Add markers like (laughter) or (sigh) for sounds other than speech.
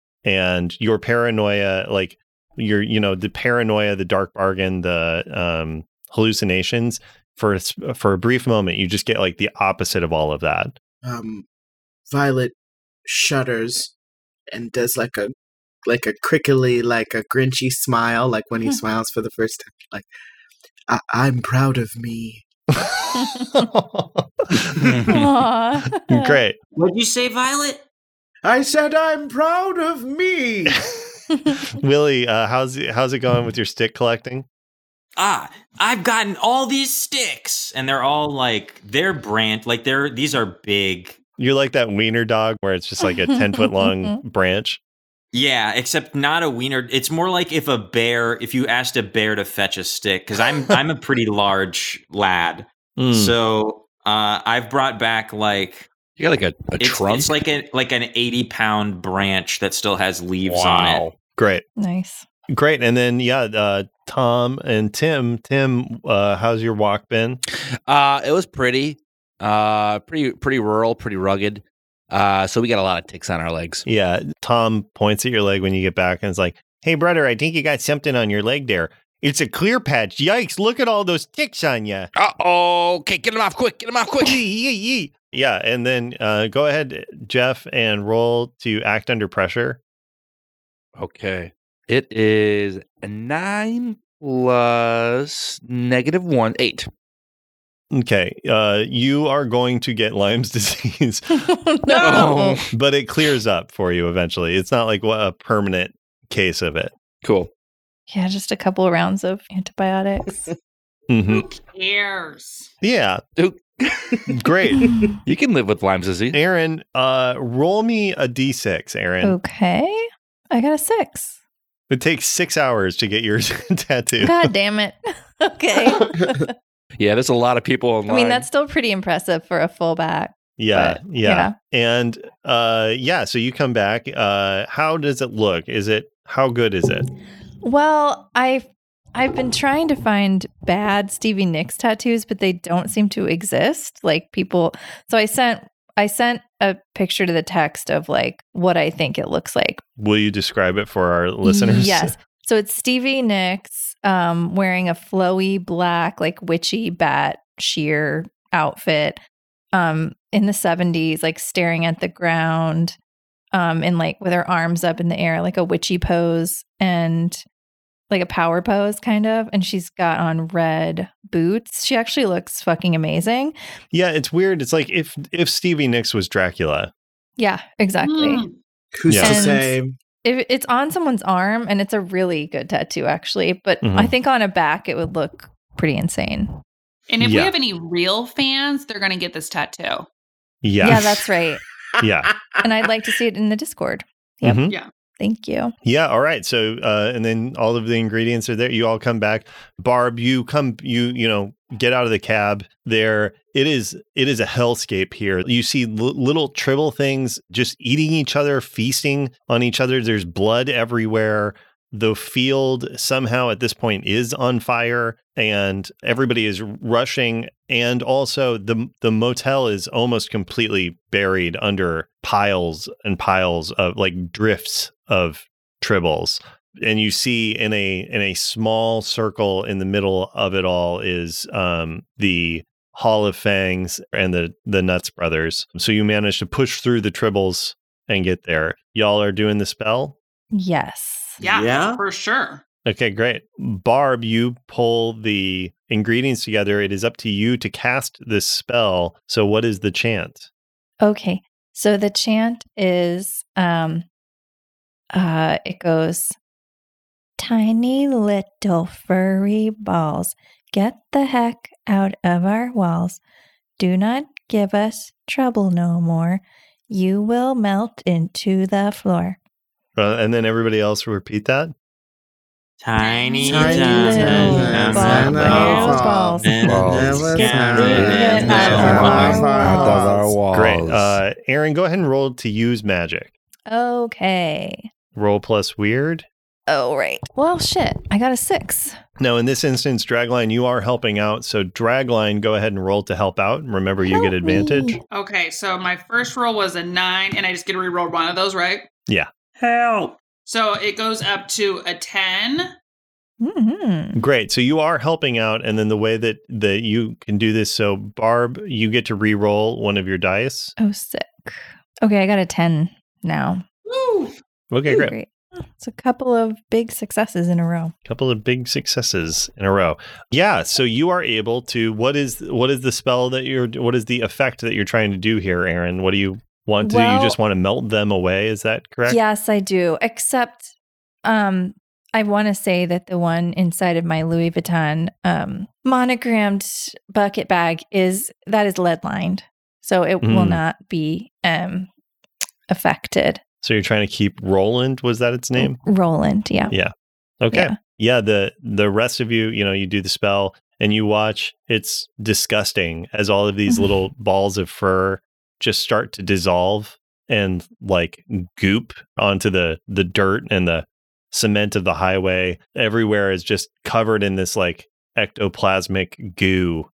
and your paranoia like your you know the paranoia the dark bargain the um hallucinations for a s- for a brief moment you just get like the opposite of all of that um, Violet shudders and does like a like a crickly, like a grinchy smile, like when (laughs) he smiles for the first time. Like I- I'm proud of me. Aw. Mm. great (laughs) What'd you say, Violet? I said (laughs) I'm proud of me. willie uh how's it- how's it going with your stick collecting (laughs) Ah, I've gotten all these sticks. And they're all like, they're brand, like they're, these are big. you're like that wiener dog where it's just like a 10 foot long branch Yeah, except not a wiener. It's more like if a bear, if you asked a bear to fetch a stick, because I'm, I'm (laughs) a pretty large lad. Hmm. So uh, I've brought back like, You got like a, a it's, trunk? it's like a like an 80 pound branch that still has leaves on it. wow. great nice. great and then yeah uh tom and tim tim uh how's your walk been Uh, it was pretty, uh, pretty, pretty rural, pretty rugged. Uh, so we got a lot of ticks on our legs. Yeah. Tom points at your leg when you get back and is like, Hey, brother, I think you got something on your leg there. It's a clear patch. Yikes. Look at all those ticks on you. Uh oh. Okay, get him off quick. Get him off (laughs) quick. Yeah. And then uh, go ahead, Jeff, and roll to act under pressure. Okay. It is nine plus negative one, eight. Okay, uh, you are going to get Lyme's (laughs) disease, (laughs) no. but it clears up for you eventually. It's not like a permanent case of it. Cool. Yeah, just a couple of rounds of (laughs) antibiotics. hmm Cares. Yeah, Who- great. (laughs) You can live with Lyme's disease. Aaron, uh, roll me a d6, Aaron. Okay. I got a six. (laughs) It takes six hours to get yours (laughs) tattooed. God damn it. Okay. Yeah, there's a lot of people I online. mean, that's still pretty impressive for a fullback. Yeah, But, yeah. And uh yeah, so you come back. Uh how does it look? Is it how good is it? Well, I've I've been trying to find bad Stevie Nicks tattoos, but they don't seem to exist. Like people so I sent I sent a picture to the text of like what I think it looks like. Will you describe it for our listeners? Yes. So it's Stevie Nicks um, wearing a flowy black, like witchy bat sheer outfit um, in the 70s, like staring at the ground um, and like with her arms up in the air, like a witchy pose and like a power pose kind of. And she's got on red boots. She actually looks fucking amazing. (laughs) Yeah, it's weird. It's like if if Stevie Nicks was Dracula. Yeah, exactly. Mm. Who's Yeah. to And- say? If it's on someone's arm and it's a really good tattoo actually, but Mhm. I think on a back it would look pretty insane. And if Yeah. we have any real fans, they're going to get this tattoo. Yeah. (laughs) Yeah, that's right. yeah. And I'd like to see it in the Discord. Yep. Mhm. Thank you. Yeah, all right. So uh and then all of the ingredients are there. You all come back. Barb, you come you you know, get out of the cab. There it is it is a hellscape here. You see l- little tribal things just eating each other, feasting on each other. There's blood everywhere. The field somehow at this point is on fire and everybody is rushing and also the the motel is almost completely buried under piles and piles of like drifts of tribbles and you see in a in a small circle in the middle of it all is um the hall of fangs and the the nuts brothers so you manage to push through the tribbles and get there y'all are doing the spell Yes. Yeah, Yeah? for sure. okay great barb you pull the ingredients together it is up to you to cast this spell so what is the chant Okay. So the chant is um uh it goes tiny little furry balls get the heck out of our walls do not give us trouble no more you will melt into the floor uh, and then everybody else will repeat that Tiny, Tiny tiny, little tiny ball- balls. balls. Balls. Balls. Balls. great uh aaron go ahead and roll to use magic okay roll plus weird oh right well shit i got a six No, in this instance, Dragline, you are helping out. So, Dragline, go ahead and roll to help out. Remember, you Help get advantage. me. Okay, so my first roll was a nine, and I just get to reroll one of those, right? Help. So it goes up to a 10. Mhm. Great. So, you are helping out. And then the way that, that you can do this so, Barb, you get to re roll one of your dice. Oh, sick. Okay, I got a 10 now. Woo! Okay, great. It's a couple of big successes in a row. Couple of big successes in a row. Yeah. So, you are able to. What is what is the spell that you're. What is the effect that you're trying to do here, Aaron? What do you want to do? Well- You just want to melt them away. Is that correct? Yes, I do. Except um I want to say that the one inside of my Louis Vuitton um monogrammed bucket bag is that is lead lined. So it will Mm. not be um affected. So, you're trying to keep Roland. Was that its name? Roland, yeah. Okay. Yeah. Yeah. the the rest of you, you know, you do the spell and you watch it's disgusting as all of (laughs) these Mhm. little balls of fur just start to dissolve and like goop onto the the dirt and the cement of the highway. Everywhere is just covered in this like ectoplasmic (laughs) goo.